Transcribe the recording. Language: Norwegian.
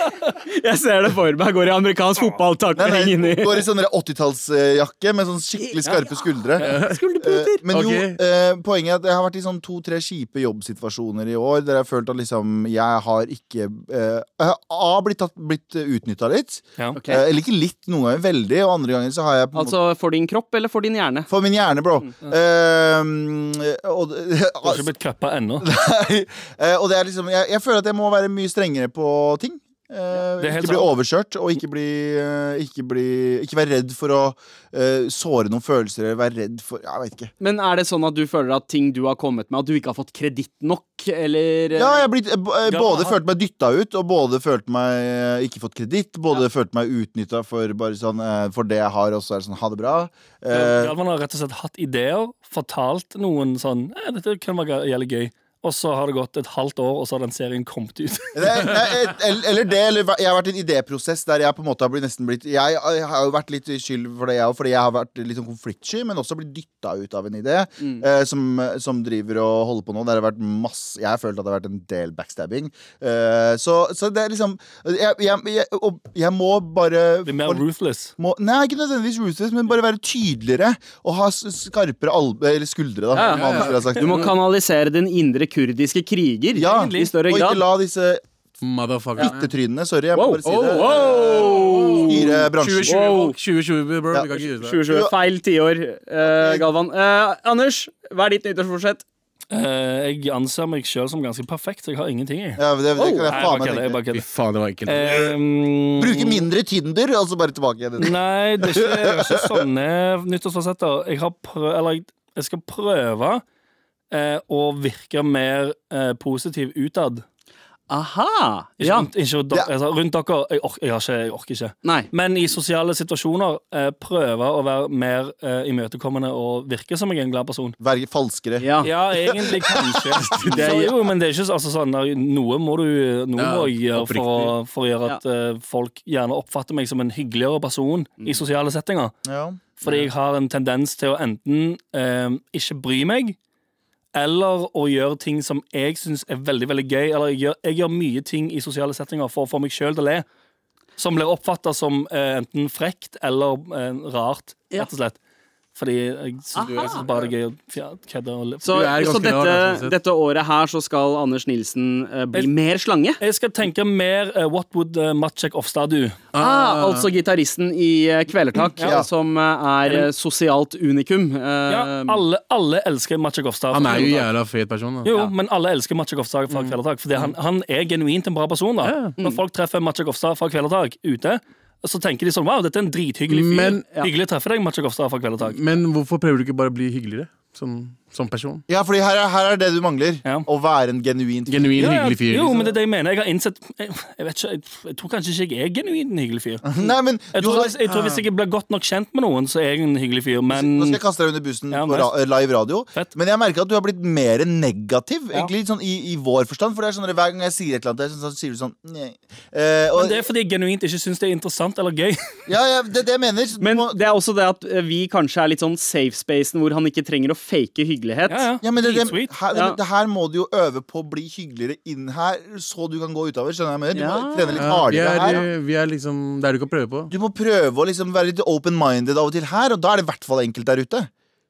Jeg ser det for meg. Går i amerikansk fotballtakling Nei, inn nei, i går i sånn der 80-tallsjakke med sånn skikkelig skarpe skuldre. Eh, Men jo, Ok. eh, poenget er at jeg har vært i sånn to-tre kjipe jobbsituasjoner i år der jeg har følt at liksom jeg har ikke eh, Jeg har A blitt, tatt- blitt utnytta litt. Ja. Ok. Eh, Eller ikke litt, noen ganger veldig, og andre ganger så har jeg på en måte Altså Mm, for din kropp eller for din hjerne? For min hjerne, bro. Eh, og, Du har ikke blitt cuppa ennå. Eh, og det er liksom jeg, jeg føler at jeg må være mye strengere på ting. Eh, Det er helt ikke bli sant. overkjørt, og ikke bli, eh, ikke bli Ikke være redd for å eh, såre noen følelser, eller være redd for Jeg vet ikke. Men er det sånn at du føler at ting du har kommet med, at du ikke har fått kreditt nok, eller eh, Ja, jeg har blitt, eh, b- eh, Ja, både men- følt meg dytta ut, og både følt meg eh, ikke fått kreditt, både følt meg utnytta for, bare sånn, eh, for det jeg har, og så er det sånn ha det bra. Eh, Galvan har rett og slett hatt ideer, fortalt noen sånn eh, 'Dette kan være jævlig gøy', og så har det gått et halvt år, og så har den serien kommet ut. Nei, nei, eller- Eller det, eller jeg har vært i en idéprosess der jeg på en måte har blitt nesten blitt Jeg har jo vært litt skyld for det, jeg òg, fordi jeg har vært litt sånn konfliktsky, men også blitt dytta ut av en idé eh, som, som driver og holder på nå. Der har det vært masse Jeg har følt at det har vært en del backstabbing. Eh, så, så det er liksom Jeg, jeg, jeg, og jeg må bare Blir mer ruthless. må, Nei, ikke nødvendigvis ruthless, men bare være tydeligere og ha s- skarpere albe, eller skuldre, da. som andre har sagt. Mm. Du må kanalisere din indre kurdiske kriger ja, i større og ikke grad. la disse Motherfucker. fittetrynene Sorry, jeg må bare si Oh, det. wow. Styre bransjen. 2020, Wow. folk. 2020, bro. Ja. Vi kan ikke gjøre det. 2020. Feil tiår, eh, Galvan. Eh, Anders, hva er ditt nyttårsforsett? Eh, jeg anser meg sjøl som ganske perfekt, så jeg har ingenting i. Ja, men det, det kan Nei, jeg jeg faen bare meg kødder. jeg tenke. bare Fy kødder. faen, det var ekkelt. Ehm, Bruke mindre Tinder, og så bare tilbake igjen. Nei, det er ikke, jeg har ikke sånn sånne nyttårsforsetter. Jeg, har prø eller, jeg- jeg skal prøve eh, å virke mer eh, positiv utad. Aha! Ikke, Ja. rundt, ikke rundt, dere- altså, rundt dere. Jeg, ork, jeg, har ikke, jeg orker ikke. Nei. Men i sosiale situasjoner, eh, prøve å være mer eh, imøtekommende og virke som jeg er en glad person. Være falskere. Ja. Ja, egentlig kanskje. Det, er jo, men det er ikke så- altså, sånn nei, Noe må du noe Ja, må jeg gjøre for å, for å gjøre at Ja. eh, folk gjerne oppfatter meg som en hyggeligere person i sosiale settinger. Ja. Fordi jeg har en tendens til å enten eh, ikke bry meg, eller å gjøre ting som jeg syns er veldig veldig gøy. Eller jeg gjør, jeg gjør mye ting i sosiale settinger for å få meg sjøl til å le. Som blir oppfatta som eh, enten frekt eller eh, rart, Ja. rett og slett. Fordi jeg syns jeg syns bare det er gøy å fja- kødde og le. Så, Du er ganske så rar, dette, da, sånn sett. dette året her så skal Anders Nilsen eh, bli mer slange? Jeg skal tenke mer eh, What would uh, Matsjek Ofstad do? Ah, altså gitaristen i eh, Kvelertak, Ja. som eh, er eh, sosialt unikum. eh, Ja, alle, alle elsker Matsjek Ofstad. Han er jo en Jo, jævla fet person, da. Jo, men alle elsker Matsjek Ofstad Mm. fra Kvelertak. Fordi han, han er genuint en bra person. da Når folk treffer Matsjek Ofstad fra Kvelertak ute, så tenker de sånn Wow, dette er en drithyggelig fyr. Men- Hyggelig å treffe deg, Matsjek Ofstad fra Kvelertak. Men hvorfor prøver du ikke bare å bli hyggeligere som, som person? ja, fordi her er, her er det du mangler. Ja. Å være en genuin fyr. Genuin Ja, hyggelig fyr. jo, liksom. men det er det jeg mener. Jeg har innsett Jeg, jeg vet ikke, jeg, jeg tror kanskje ikke jeg er genuint en hyggelig fyr. Nei, men Jeg du tror, har- hvis- jeg tror Hvis jeg blir godt nok kjent med noen, så er jeg en hyggelig fyr, men Nå skal jeg kaste deg under bussen Ja, på ra live radio. Fett. Men jeg merker at du har blitt mer negativ Egentlig sånn i, i vår forstand. For det er sånn at hver gang jeg sier et eller annet, så sier du sånn Nei. Eh, og, Men det er fordi jeg genuint ikke syns det er interessant eller gøy. Ja, ja, det er det jeg mener. Så du Men må, det er også det at eh, vi kanskje er litt sånn safe spacen hvor han ikke trenger å fake hyggelighet. Ja, ja. ja, men det, det, Dritsweet. her, Ja. det her må du jo øve på å bli hyggeligere inn her, så du kan gå utover. Skjønner du hva jeg mener? Du Ja. må trene litt Ja, vi hardere er, her. eh, vi er liksom Det er du ikke å prøve på. Du må prøve å liksom være litt open-minded av og til her, og da er det i hvert fall enkelt der ute.